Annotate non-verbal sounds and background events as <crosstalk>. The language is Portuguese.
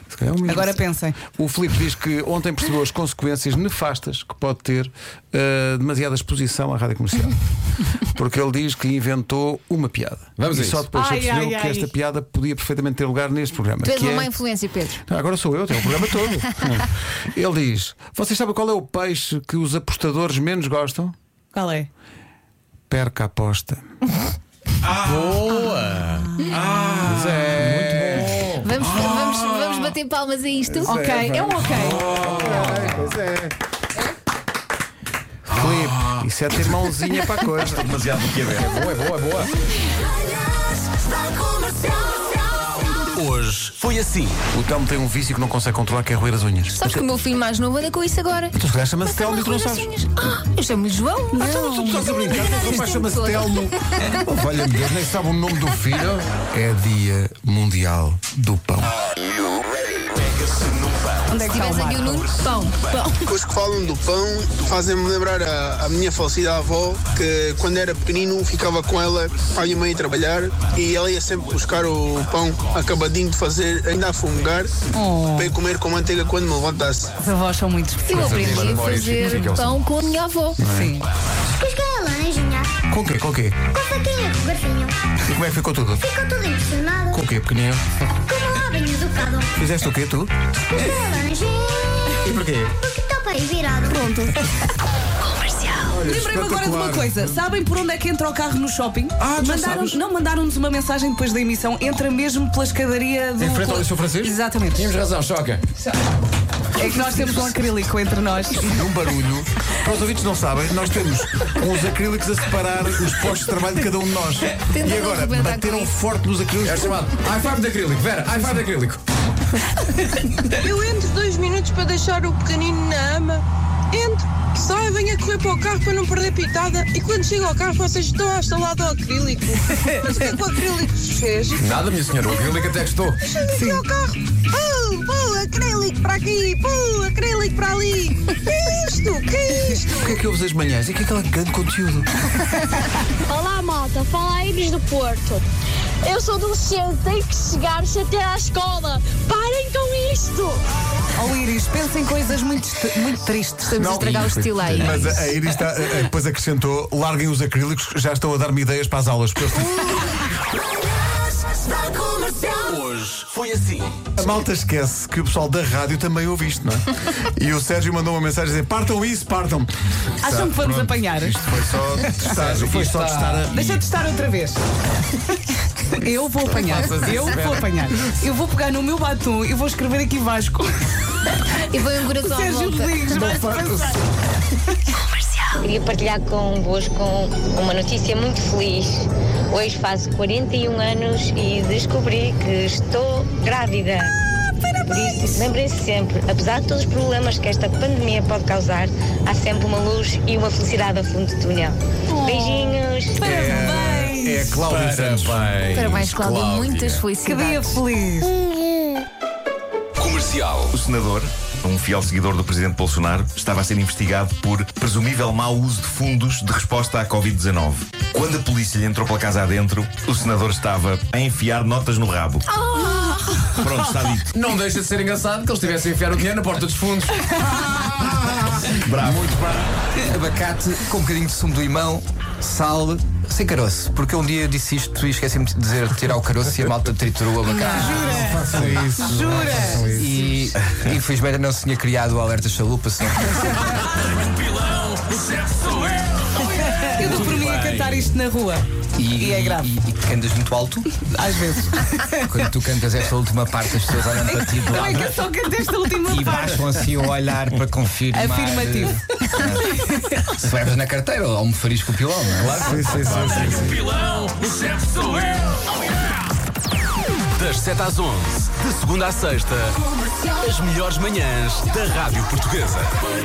Se calhar é o mesmo. Agora pensem. O Filipe diz que ontem percebeu as consequências nefastas que pode ter eh, demasiada exposição à rádio <laughs> comercial. Porque ele diz que inventou uma piada. Vamos e a só isso. depois Ai, percebeu ai, que ai. esta piada podia perfeitamente ter lugar neste programa. Tu és que uma é- má influência, Pedro. Não, agora sou eu, tenho o programa <laughs> todo. ele diz: Vocês sabem qual é o peixe que os apostadores menos gostam? Qual é? Perca a aposta. Ah. Boa! Pois é. Vamos, vamos, Ah. vamos bater palmas a isto. Oh. Ok, é um ok. Pois é. Ah. Filipe, isso é ter mãozinha para a coisa. Demasiado do que é É boa, é boa, é boa. Hoje foi assim. O Telmo tem um vício que não consegue controlar, que é roer as unhas. Sabes que o meu filho mais novo anda com isso agora. Tu Então, se calhar chama-se Mas tá Telmo e tu não lá sabes. rosinhas. Ah, eu chamo-lhe João. Então, tu estás a brincar, o é rapaz um Este chama-se tempo Telmo. Oh, Valha-me Deus, nem sabe o nome do filho. É Dia Mundial do Pão. Onde é Se que está o tivesse aqui o Marco? Nuno, pão, pão. Coisas que falam do pão fazem-me lembrar a, a minha falecida avó, que quando era pequenino ficava com ela, a minha mãe a trabalhar, e ela ia sempre buscar o pão acabadinho de fazer, ainda a fungar, Oh. para ir comer com manteiga quando me levantasse. Os avós são muito especiais. Eu minhas aprendi a memórias é fazer ficam assim. pão com a minha avó. Sim. Os galanjinha, Com o quê? Com o quê? com a faquinha do é garfinho, E como é que ficou tudo? ficou todo impressionado Com o quê, pequenino? como homem educado. Fizeste o quê, tu? Os galanjinha, E porquê? porque topa aí tá virado. Pronto. Lembrei-me agora de uma É espetacular. coisa. Sabem por onde é que entra o carro no shopping? Ah, já mandaram, sabes. não mandaram-nos uma mensagem depois da emissão. Entra mesmo pela escadaria do. Em frente ao Liceu Francês? Exatamente. Tínhamos razão, choca. É que nós temos um acrílico entre nós. Um barulho. Para os ouvintes não sabem, nós temos uns acrílicos a separar os postos de trabalho de cada um de nós. e não agora arrebentar com bateram isso. forte nos É acrílicos. chamado i5 de acrílico. Vera, i5 de acrílico. Eu entro dois minutos para deixar o pequenino na ama. Entro, saio, venho a correr para o carro para não perder pitada. E quando chego ao carro, vocês estão a instalar do acrílico. Mas o que é que o acrílico vos fez? Nada, minha senhora, o acrílico até gostou. Deixa-me aqui ao carro. Pum, pum, acrílico para aqui, pum, acrílico para ali. Que é isto? Que é isto? O que é que ouves as manhãs? E o que é aquele grande conteúdo? Olá, malta. Fala a Iris do Porto. Eu sou adolescente, tenho que chegar até à escola. Parem com isto! Ó Iris, pensem coisas muito, est- muito tristes. Estamos a estragar o estilo aí. Mas a, a Iris está, a- a- depois acrescentou: larguem os acrílicos, que já estão a dar-me ideias para as aulas. porque eu- assim. A malta esquece que o pessoal da rádio também ouve isto, não é? E o Sérgio mandou uma mensagem a dizer: partam isso, partam. Acham que vamos apanhar? Ah, Foi só testar, foi só tá. testar a. Deixa eu testar outra vez. Eu vou apanhar. Eu vou apanhar. Eu vou pegar no meu batom e vou escrever aqui Vasco. E foi um coração à Sérgio volta. Rodrigues, vai passar. Queria partilhar convosco uma notícia muito feliz. Hoje faço 41 anos e descobri que estou grávida. Por isso, lembrem-se sempre, apesar de todos os problemas que esta pandemia pode causar, há sempre uma luz e uma felicidade ao fundo do túnel. Oh. Beijinhos! É a Cláudia Santos. Parabéns. Parabéns, Cláudia. Muitas Que dia felicidades. feliz. O senador, um fiel seguidor do presidente Bolsonaro, estava a ser investigado por presumível mau uso de fundos de resposta à Covid-19. Quando a polícia lhe entrou pela casa adentro, o senador estava a enfiar notas no rabo. Pronto, está dito. Não deixa de ser engraçado que eles tivessem a enfiar o dinheiro na porta dos fundos. Bravo. Abacate com um bocadinho de sumo de limão, sal, sem caroço. Porque um dia eu disse isto e esqueci-me de dizer de tirar o caroço e a malta triturou o abacate. Jura? E infelizmente não se tinha criado o alerta chalupa, senão. Eu dou por mim a cantar isto na rua. E, E é grave. E, e cantas muito alto. Às vezes. Quando tu cantas esta última parte, as pessoas olham para ti de Não é que eu lado só canto esta última e parte. baixam assim o olhar para confirmar. Afirmativo. eh, Se leves na carteira, ou me farias com o pilão, não é? Sim, sim, sim. sim. das 7 às 11, de segunda à sexta, as melhores manhãs da Rádio Portuguesa.